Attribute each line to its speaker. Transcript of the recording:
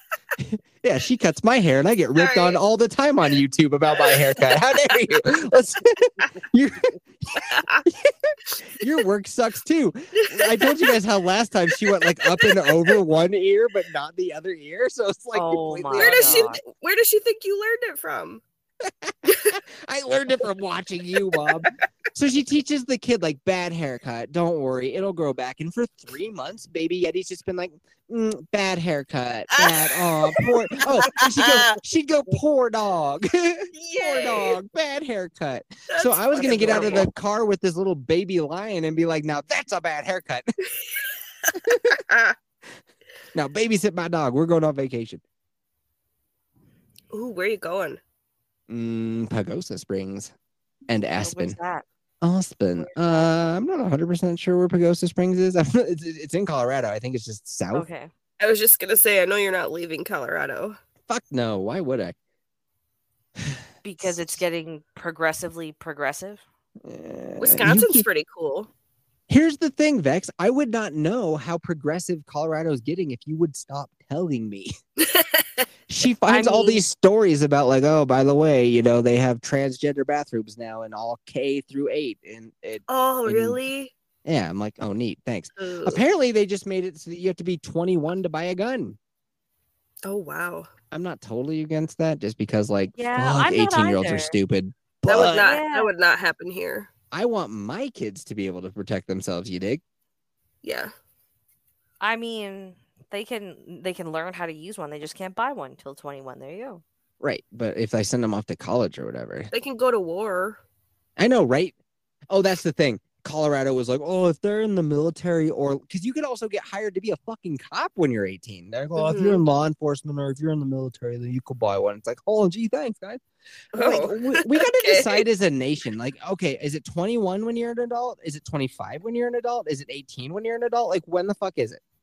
Speaker 1: Yeah, she cuts my hair, and I get ripped on
Speaker 2: Sorry.
Speaker 1: all the time on YouTube about my haircut. How dare you? Let's- your, your work sucks too. I told you guys how last time she went like up and over one ear, but not the other ear. So it's like
Speaker 3: Oh
Speaker 1: completely
Speaker 3: my
Speaker 2: Where does she?
Speaker 3: God.
Speaker 2: Where does she think you learned it from?
Speaker 1: I learned it from watching you, mom. So she teaches the kid like bad haircut. Don't worry, it'll grow back. And for three months, baby Yeti's just been like, "Mm, bad haircut, bad. Oh, poor. Oh, and she'd go, she'd go, poor dog, poor
Speaker 2: Yay,
Speaker 1: dog, bad haircut.
Speaker 2: that's
Speaker 1: so I was gonna
Speaker 2: fucking
Speaker 1: get out of
Speaker 2: horrible.
Speaker 1: the car with this little baby lion and be like, now that's a bad haircut.
Speaker 2: Ah,
Speaker 1: now babysit my dog. We're going on vacation.
Speaker 2: Ooh, where you going?
Speaker 1: Mm, Pagosa Springs and Aspen.
Speaker 3: Where's that?
Speaker 1: Aspen. Uh, I'm not 100% sure where Pagosa Springs is. I'm, it's, it's in Colorado. I think it's just south.
Speaker 3: Okay.
Speaker 2: I was just gonna say, I know you're not leaving Colorado.
Speaker 1: Fuck no. Why would I?
Speaker 3: Because it's getting progressively progressive.
Speaker 1: Uh, you
Speaker 2: Wisconsin's
Speaker 1: keep-
Speaker 2: pretty cool.
Speaker 1: Here's the thing, Vex. I would not know how progressive Colorado's getting if you would stop telling me. she finds all
Speaker 3: mean-
Speaker 1: these stories about, like, oh, by the way, you know, they have transgender bathrooms now in all K through eight. And it,
Speaker 2: Oh,
Speaker 1: Mhm.
Speaker 2: really?
Speaker 1: yeah, I'm like, oh, neat. Thanks.
Speaker 2: Ugh.
Speaker 1: Apparently, they just made it so that you have to be 21 to buy a gun.
Speaker 2: Oh wow,
Speaker 1: I'm not totally against that just because like
Speaker 3: Yeah,
Speaker 1: fuck,
Speaker 3: I'm not
Speaker 1: 18 year olds are
Speaker 3: either.
Speaker 1: stupid.
Speaker 2: that
Speaker 1: But
Speaker 2: would not
Speaker 3: Yeah.
Speaker 2: that would not happen here.
Speaker 1: I want my kids to be able to protect themselves, you dig?
Speaker 2: Yeah,
Speaker 3: I mean, they can they can learn how to use one. They just can't buy one till 21. There you go.
Speaker 1: Right. But if I send them off to college or whatever.
Speaker 2: they can go to war.
Speaker 1: I know, right? Oh, that's the thing. Colorado was like, "Oh, if they're in the military or cuz you could also get hired to be a fucking cop when you're 18." They're like, "Oh, if
Speaker 3: Mm-hmm.
Speaker 1: you're in law enforcement or if you're in the military, then you could buy one." It's like, "Oh, gee, thanks, guys." Like,
Speaker 2: Oh.
Speaker 1: we, we got to
Speaker 2: Okay.
Speaker 1: decide as a nation. Like, okay, is it 21 when you're an adult? Is it 25 when you're an adult? Is it 18 when you're an adult? Like, when the fuck is it?